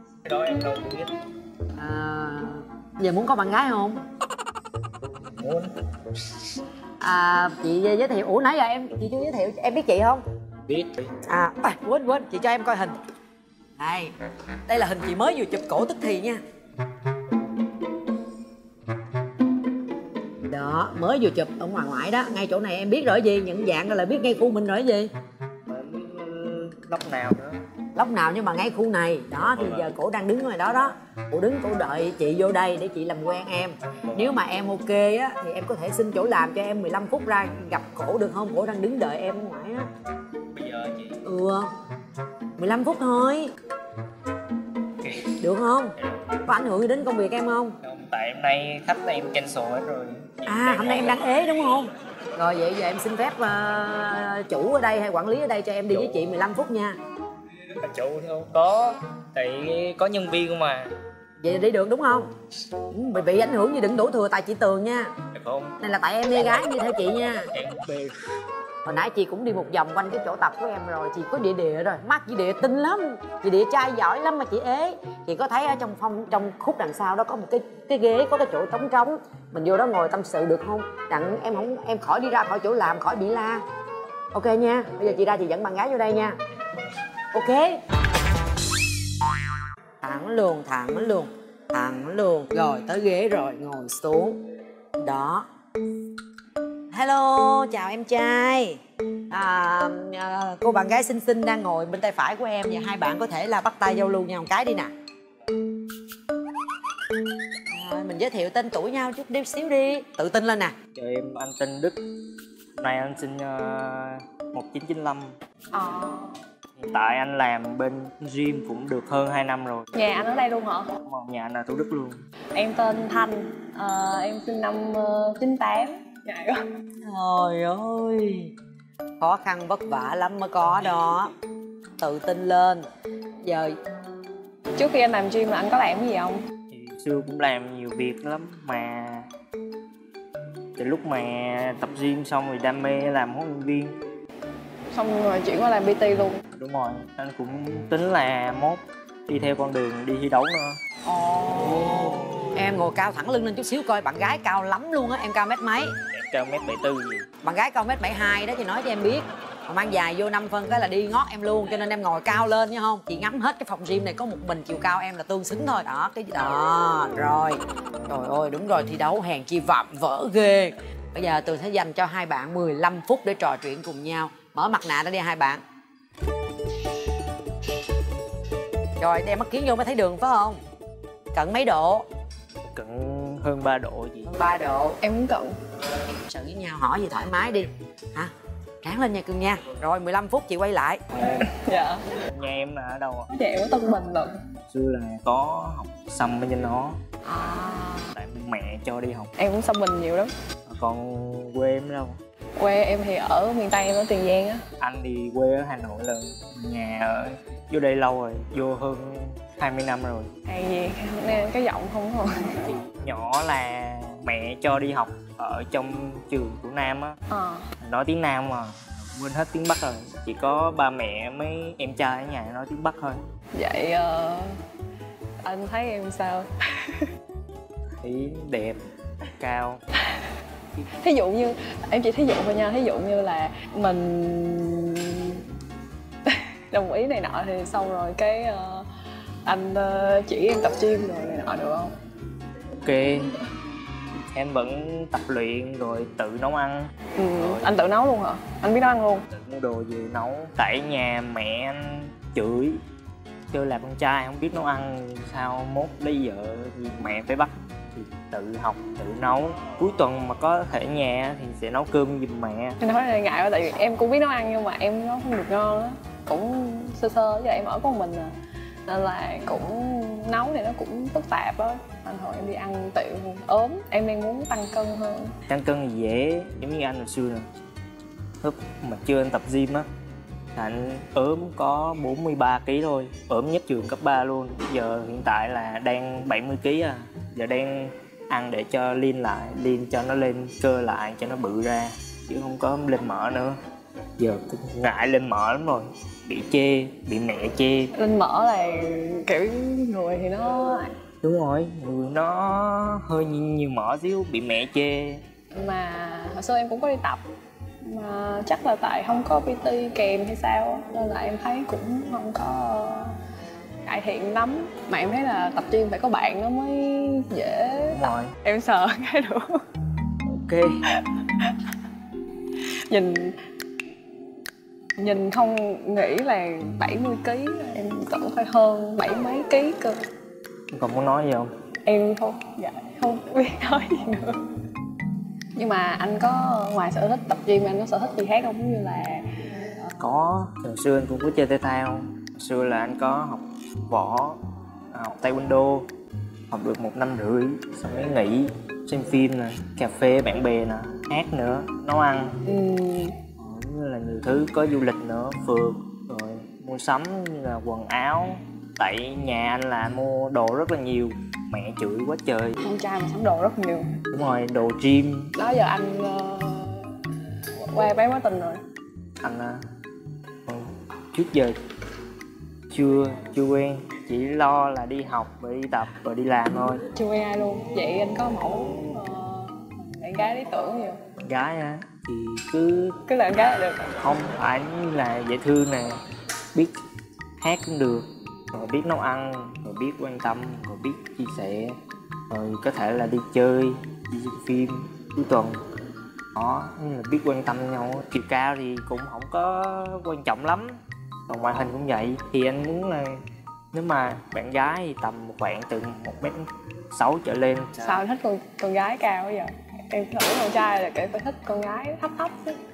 Cái đó em đâu biết À, giờ muốn có bạn gái không? Muốn À, chị giới thiệu ủa nãy giờ em chị chưa giới thiệu em biết chị không? Biết. À, à quên quên chị cho em coi hình. Đây đây là hình chị mới vừa chụp cổ tức thì nha. Đó mới vừa chụp ở ngoài ngoại đó ngay chỗ này em biết rồi gì những dạng là biết ngay khu mình rồi gì. Lúc nào nữa? Lúc nào nhưng mà ngay khu này. Đó thì giờ cổ đang đứng ngoài đó đó. Cổ đứng cổ đợi chị vô đây để chị làm quen em. Nếu mà em ok á thì em có thể xin chỗ làm cho em 15 phút ra gặp cổ được không? Cổ đang đứng đợi em ở ngoài á giờ chị. Ừ 15 phút thôi. Được không? Có ảnh hưởng gì đến công việc em không? Không, Tại hôm nay khách em cancel hết rồi. À hôm nay em đang ế đúng không? Rồi vậy giờ em xin phép ờ, chủ ở đây hay quản lý ở đây cho em đi với chị 15 phút nha. Bà chủ không có Tại có nhân viên mà. Vậy đi được đúng không? Ừ, bị bị ảnh hưởng gì đừng đổ thừa tại chị tường nha. Được không. Này là tại em mê gái như theo chị nha. Em hồi nãy chị cũng đi một vòng quanh cái chỗ tập của em rồi, chị có địa địa rồi. Mắt chị địa tinh lắm, chị địa trai giỏi lắm mà chị ế. Chị có thấy ở trong phong, trong khúc đằng sau đó có một cái cái ghế, có cái chỗ trống trống. Mình vô đó ngồi tâm sự được không? Đặng, em không, em khỏi đi ra khỏi chỗ làm, khỏi bị la. Ok nha, bây giờ chị ra chị dẫn bạn gái vô đây nha. Ok. Thẳng luôn thẳng luôn thẳng luôn rồi, tới ghế rồi, ngồi xuống. Đó hello chào em trai. À, à, cô bạn gái xinh xinh đang ngồi bên tay phải của em và hai bạn có thể là bắt tay giao lưu nhau một cái đi nè. À, mình giới thiệu tên tuổi nhau chút đi xíu đi. Tự tin lên nè. Cho em anh tên Đức. Hôm nay anh sinh uh, 1995 Hiện tại anh làm bên gym cũng được hơn 2 năm rồi. Nhà anh ở đây luôn hả? Nhà anh là Thủ Đức luôn. Em tên thanh Ờ, em sinh năm uh, 98 ngại quá trời ơi. Khó khăn vất vả lắm mới có đó. Tự tin lên. Giờ trước khi anh làm gym là anh có làm cái gì không? Thì xưa cũng làm nhiều việc lắm mà từ lúc mà tập gym xong rồi đam mê làm huấn luyện viên. Xong rồi chuyển qua làm pt luôn. Đúng rồi anh cũng tính là mốt đi theo con đường đi thi đấu nữa. Ồ. Em ngồi cao thẳng lưng lên chút xíu coi bạn gái cao lắm luôn á em cao mét mấy cao mét bảy tư. Gì bạn gái cao mét bảy hai đó chị nói cho em biết. Mà mang dài vô 5 phân cái là đi ngót em luôn cho nên em ngồi cao lên nha không? Chị ngắm hết cái phòng gym này có một mình chiều cao em là tương xứng thôi. Đó cái đó rồi. Trời ơi đúng rồi thi đấu hèn chi vạm vỡ ghê. Bây giờ tôi sẽ dành cho hai bạn 15 phút để trò chuyện cùng nhau. Mở mặt nạ ra đi hai bạn. Rồi đeo mắt kiến vô mới thấy đường phải không? Cận mấy độ? Cận hơn 3 độ gì hơn 3 độ. Em cũng cận sự với nhau. Hỏi gì thoải mái đi. Hả? Ráng lên nha cưng nha. Rồi 15 phút chị quay lại. Dạ. Nhà em là ở đâu ạ? Dạ em ở tân bình lận. Xưa là có học xăm bên trên nó à, tại mẹ cho đi học. Em cũng xăm mình nhiều lắm. Còn quê em đâu? Quê em thì ở miền tây em ở tiền giang á. Anh thì quê ở hà nội là nhà ở vô đây lâu rồi vô hơn 20 năm rồi. Hay gì? Nên cái giọng không thì nhỏ là mẹ cho đi học ở trong trường của nam á. Ờ. Nói tiếng nam mà quên hết tiếng bắc rồi. Chỉ có ba mẹ mấy em trai ở nhà nói tiếng bắc thôi. Vậy ờ, anh thấy em sao? Thấy đẹp cao. Thí dụ như em chỉ thí dụ thôi nha thí dụ như là mình đồng ý này nọ thì xong rồi cái ờ, anh ờ, chỉ em tập gym rồi này nọ được không? Ok em vẫn tập luyện rồi tự nấu ăn. Ừ, anh tự nấu luôn hả? Anh biết nấu ăn luôn? Tự mua đồ về nấu. Tại nhà mẹ anh chửi kêu là con trai không biết nấu ăn sao mốt lấy vợ thì mẹ phải bắt. Thì tự học tự nấu. Cuối tuần mà có thể nhà thì sẽ nấu cơm giùm mẹ. Em nói này ngại quá tại vì em cũng biết nấu ăn nhưng mà em nấu không được ngon á. Cũng sơ sơ với em ở con mình à nên là cũng nấu thì nó cũng phức tạp á anh hồi em đi ăn tiểu ốm, em đang muốn tăng cân hơn. Tăng cân thì dễ, giống như anh hồi xưa nè. Lúc mà chưa anh tập gym á anh ốm có 43 kg thôi, ốm nhất trường cấp 3 luôn. Giờ hiện tại là đang 70 kg à giờ đang ăn để cho lean lại, lean cho nó lên cơ lại, cho nó bự ra, chứ không có lên mỡ nữa. Giờ cũng ngại lên mỡ lắm rồi bị chê bị mẹ chê. Lên mỡ là kiểu người thì nó đúng rồi người nó hơi nhiều, nhiều mỡ xíu bị mẹ chê. Mà hồi xưa em cũng có đi tập mà chắc là tại không có PT kèm hay sao nên là em thấy cũng không có cải thiện lắm. Mà em thấy là tập gym phải có bạn nó mới dễ đúng rồi. Em sợ cái đủ ok. Nhìn nhìn không nghĩ là 70 kg em tưởng phải hơn bảy mấy ký cơ. Còn muốn nói gì không? Em không dạ không biết nói gì nữa. Nhưng mà anh có ngoài sở thích tập gym anh có sở thích gì khác không? Giống như là có. Hồi xưa anh cũng có chơi thể thao. Hồi xưa là anh có học võ học taekwondo học được một năm rưỡi xong mới nghỉ xem phim nè cà phê bạn bè nè hát nữa nấu ăn. Cũng như là nhiều thứ. Có du lịch nữa phượt rồi mua sắm như là quần áo tại nhà anh là mua đồ rất là nhiều. Mẹ chửi quá trời. Con trai mà sắm đồ rất nhiều. Đúng rồi đồ gym. Đó giờ anh ờ, qua bé mối tình rồi. Anh ừ, trước giờ chưa chưa quen. Chỉ lo là đi học rồi đi tập rồi đi làm thôi. Chưa quen ai luôn. Vậy anh có mẫu ờ, bạn gái lý tưởng gì không? Gái á thì cứ cứ là bạn gái là được. không phải là dễ thương nè. Biết hát cũng được rồi biết nấu ăn rồi biết quan tâm rồi biết chia sẻ. Rồi có thể là đi chơi đi xem phim cuối tuần. Đó như là biết quan tâm nhau. Chiều cao thì cũng không có quan trọng lắm còn ngoại hình cũng vậy. Thì anh muốn là nếu mà bạn gái thì tầm một bạn từ một mét sáu trở lên. Sao anh thích con con gái cao bây giờ em tưởng con trai là kiểu phải thích con gái thấp thấp chứ.